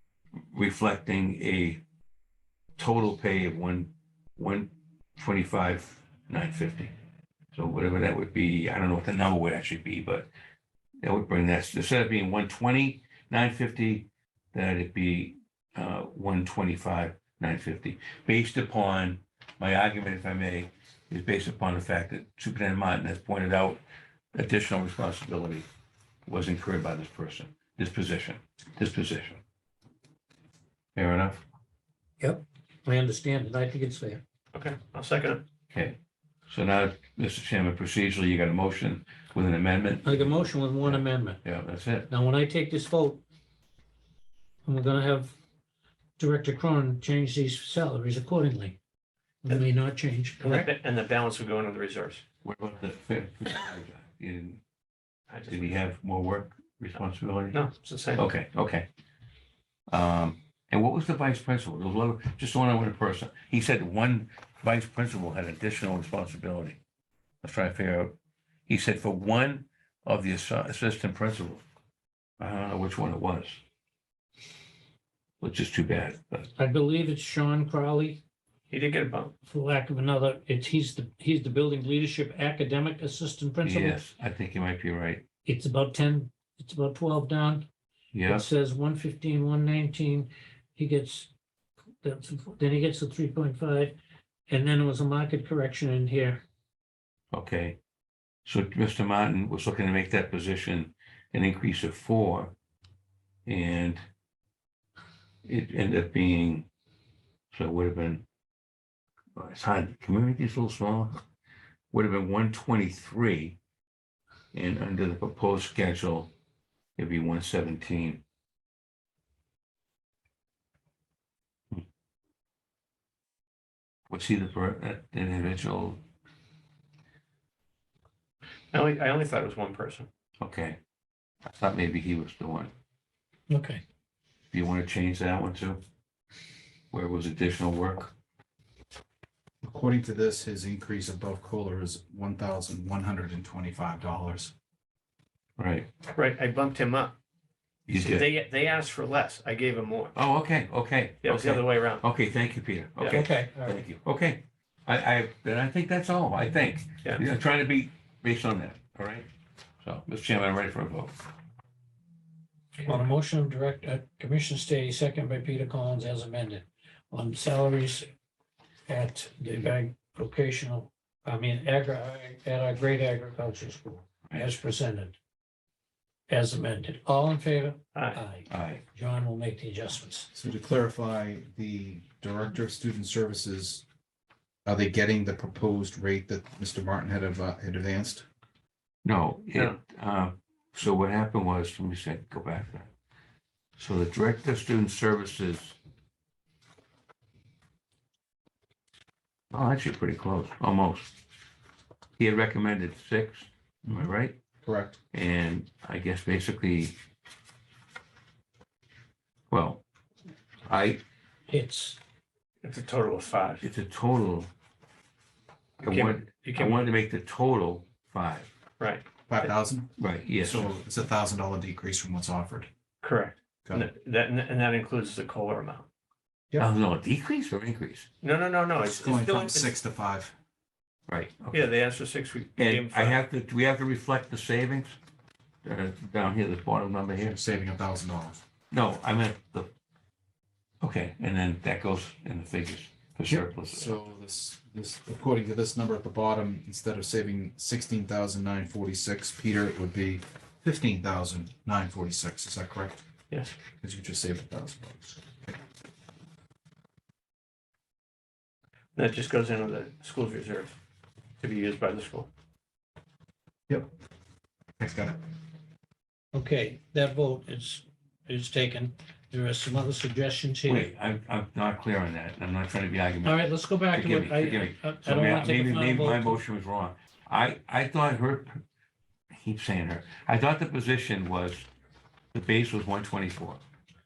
reflecting a total pay of one, one twenty-five, nine fifty. So whatever that would be, I don't know what the number would actually be, but that would bring that, instead of being one twenty, nine fifty, that it be uh, one twenty-five, nine fifty. Based upon, my argument, if I may, is based upon the fact that Superintendent Martin has pointed out additional responsibility was incurred by this person, this position, this position. Fair enough? I understand, and I think it's fair. Okay, I'll second it. Okay. So now, Mr. Chairman, procedurally, you got a motion with an amendment? I got a motion with one amendment. Yeah, that's it. Now, when I take this vote, and we're gonna have Director Cronin change these salaries accordingly. They may not change, And the correct? ba- And the balance would go into the reserves. What about the, did I just- he have more work responsibility? No, it's the same. Okay, okay. Um, and what was the vice principal? There was a little, just one other person. He said one vice principal had additional responsibility. Let's try to figure out. He said for one of the assi- assistant principal. I don't know which one it was. Which is too bad, but I believe it's Sean Crowley, He did get a bump. for lack of another, it's, he's the, he's the Building Leadership Academic Assistant Principal. yes, I think you might be right. It's about ten, it's about twelve down. It Yes, says one fifteen, one nineteen, he gets, that's- then he gets the three point five, and then it was a market correction in here. okay. So Mr. Martin was looking to make that position an increase of four. And it ended up being, so it would have been, well, it's hard, community's a little small, would have been one twenty-three. And under the proposed schedule, it'd be one seventeen. Was he Hmm. the, per- that individual? I only, I only thought it was one person. Okay. I thought maybe he was the one. Okay. Do you want to change that one too? Where it was additional work? According to this, his increase above COLA is one thousand one hundred and twenty-five dollars. Right. Right, I bumped him up. You See, did. They, they asked for less. I gave him more. Oh, okay, okay. Yeah, it was the okay. other way around. Okay, thank you, Peter. Yeah. Okay, thank you. Okay. I, I, then I think that's all, I think. Yeah. I'm trying to be based on that, all right? So, Mr. Chairman, I'm ready for a vote. On a motion of direct, uh, Commissioner Stady, second by Peter Collins as amended, on salaries at the ag- vocational, I mean, agri, at our great agriculture school, as presented. As amended, all in favor? Aye. Aye. Aye. John will make the adjustments. So to clarify, the Director of Student Services, are they getting the proposed rate that Mr. Martin had adv- had advanced? No, it, No. uh, so what happened was, let me say, go back there. So the Director of Student Services. Oh, actually pretty close, almost. He had recommended six, am I Mm-hmm. right? Correct. And I guess basically. Well, I, It's, It's a total of five. it's a total, I You can't- wanted, you I can't, wanted to make the total five. right, Five thousand? Right, yes, So it's a thousand dollar decrease from what's offered. correct. Got And it. that, and that includes the COLA amount. Oh, no, decrease or increase, No, no, no, no. It's It's it's going still- from it's- six to five. right? okay. Yeah, they asked for six. We we gave him And I five. have to, do we have to reflect the savings? Uh, Down here, this bottom number here? You're saving a thousand dollars. No, I meant the, okay, and then that goes in the figures for surplus. So this, this, according to this number at the bottom, instead of saving sixteen thousand nine forty-six, Peter, it would be fifteen thousand nine forty-six. Is that correct? Yes. Because you just saved a thousand bucks. That just goes into the school's reserve to be used by the school. Thanks, guy. okay, that vote is, is taken. There are some other suggestions here. Wait, I'm, I'm not clear on that. I'm not trying to be All argumentative. right, let's go back to Forgive it. me, forgive I, me. I I So don't may- want to take maybe, a maybe my final vote. motion was wrong. I, I thought her, I keep saying her, I thought the position was, the base was one twenty-four.